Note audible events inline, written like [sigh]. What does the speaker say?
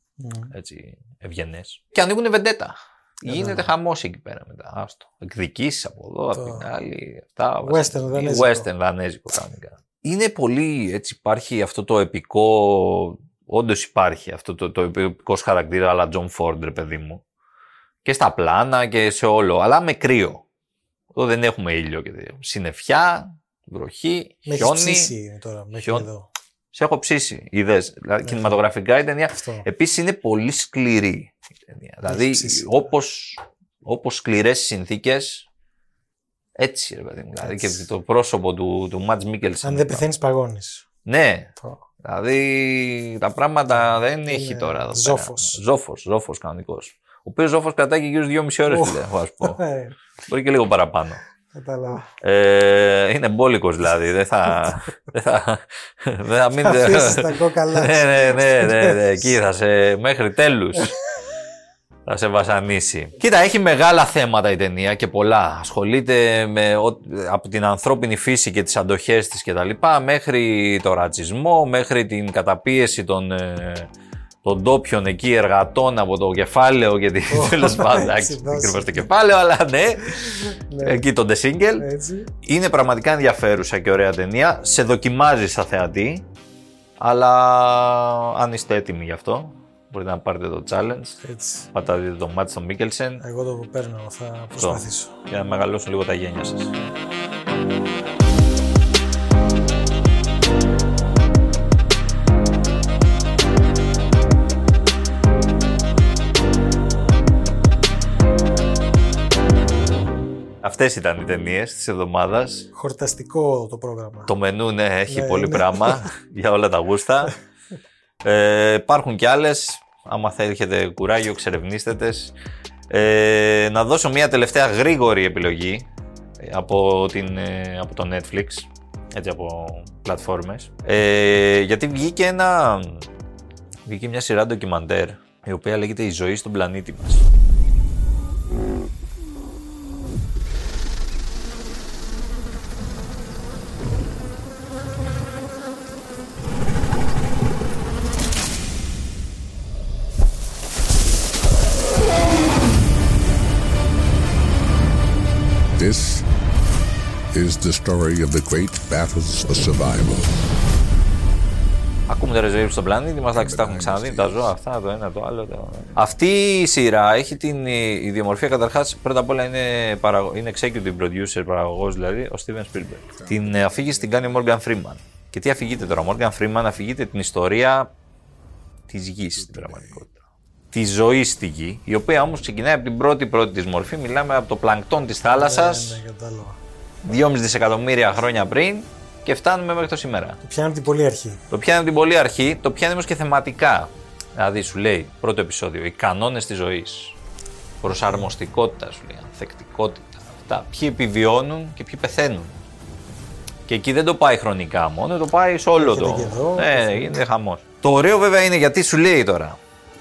Μμμ. Έτσι, ευγενές. Και ανοίγουν βεντέτα. Ε, Γίνεται χαμός εκεί πέρα μετά. Άστο. Εκδικήσεις από εδώ, από Το- την άλλη. Αυτά. Western βασικά. δανέζικο. Western δανέζικο κανονικά. Είναι πολύ έτσι, υπάρχει αυτό το επικό. Όντως υπάρχει αυτό το, το επικό χαρακτήρα, αλλά John Ford, ρε παιδί μου. Και στα πλάνα και σε όλο. Αλλά με κρύο. Εδώ δεν έχουμε ήλιο και τέτοια. Συννεφιά, βροχή, Με έχεις χιόνι. ψήσει τώρα, μέχρι χιόνι. εδώ. Σε έχω ψήσει. Είδες. Δηλαδή, κινηματογραφικά η ταινία. Αυτό. Επίσης είναι πολύ σκληρή η ταινία. Δηλαδή, ψήσει. όπως όπως σκληρές συνθήκες, έτσι ρε παιδί μου. Δηλαδή και Έτσι. το πρόσωπο του, του Μάτζ Μίκελσον. Αν δεν πεθαίνεις, παγώνεις. Ναι. Δηλαδή τα πράγματα δεν έχει τώρα. εδώ πέρα. ζόφος. Ζόφος, ζόφος κανονικός. Ο οποίος ζόφο κρατάει και γύρω δυόμιση ώρες, Ω. φίλε, έχω να σου πω. Ε, Μπορεί και λίγο παραπάνω. Κατάλαβα. Ε, είναι μπόλικος δηλαδή. Δεν θα. δεν θα. Δεν θα μην. Θα αφήσεις τα κόκαλα ναι, ναι, ναι, ναι, ναι, σου. Εκεί θα σε. μέχρι τέλους. Θα σε βασανίσει. Κοίτα, έχει μεγάλα θέματα η ταινία και πολλά. Ασχολείται με, ο- από την ανθρώπινη φύση και τις αντοχές της κτλ. μέχρι το ρατσισμό, μέχρι την καταπίεση των, ε, των ντόπιων εκεί εργατών από το κεφάλαιο και τη τέλος [laughs] πάντων. έτσι, Εντάξει, δεν δώσε. κρύβω στο κεφάλαιο, αλλά ναι. Ναι. Εκεί τον The Single. Έτσι. Είναι πραγματικά ενδιαφέρουσα και ωραία ταινία. Σε δοκιμάζει σαν θεατή. Αλλά αν είστε έτοιμοι γι' αυτό, μπορείτε να πάρετε το challenge. Έτσι. Πατάτε το μάτι στον Μίκελσεν Εγώ το παίρνω, θα προσπαθήσω. για να μεγαλώσουν λίγο τα γένια σας. Αυτές ήταν οι ταινίες της εβδομάδας. Χορταστικό το πρόγραμμα. Το μενού, ναι, έχει Ναι, πολύ ναι. πράγμα [laughs] για όλα τα γούστα. Ε, υπάρχουν κι άλλες. Άμα θα έχετε κουράγιο, εξερευνήστε τες. Ε, να δώσω μια τελευταία γρήγορη επιλογή ε, από, την, ε, από το Netflix, έτσι από πλατφόρμες. Ε, γιατί βγήκε ένα, βγήκε μια σειρά ντοκιμαντέρ, η οποία λέγεται «Η ζωή στον πλανήτη μας». Is the story of the great battles of survival. Ακούμε τώρα ζωή στον πλανήτη μας, τα έχουν ξαναδεί τα ζώα αυτά, το ένα, το άλλο. Το... Αυτή η σειρά έχει την ιδιομορφία καταρχάς. Πρώτα απ' όλα είναι, παραγω... είναι executive producer, παραγωγός δηλαδή, ο Steven Spielberg. Την αφήγηση την κάνει ο Morgan Freeman. Και τι αφηγείται τώρα, ο Morgan Freeman αφηγείται την ιστορία της γης στην πραγματικότητα. Τη ζωή στη γη, η οποία όμως ξεκινάει από την πρώτη πρώτη της μορφή. Μιλάμε από το πλανκτόν της θάλασσας. Ναι, ναι, 2,5 δισεκατομμύρια χρόνια πριν και φτάνουμε μέχρι το σήμερα. Το πιάνει την πολύ αρχή. Το πιάνει την πολύ αρχή, το πιάνει όμως και θεματικά. Δηλαδή σου λέει, πρώτο επεισόδιο, οι κανόνες της ζωής. Προσαρμοστικότητα σου λέει, ανθεκτικότητα. Αυτά. Ποιοι επιβιώνουν και ποιοι πεθαίνουν. Και εκεί δεν το πάει χρονικά μόνο, το πάει σε όλο το. εδώ, ναι, γίνεται χαμός. Το ωραίο βέβαια είναι γιατί σου λέει τώρα.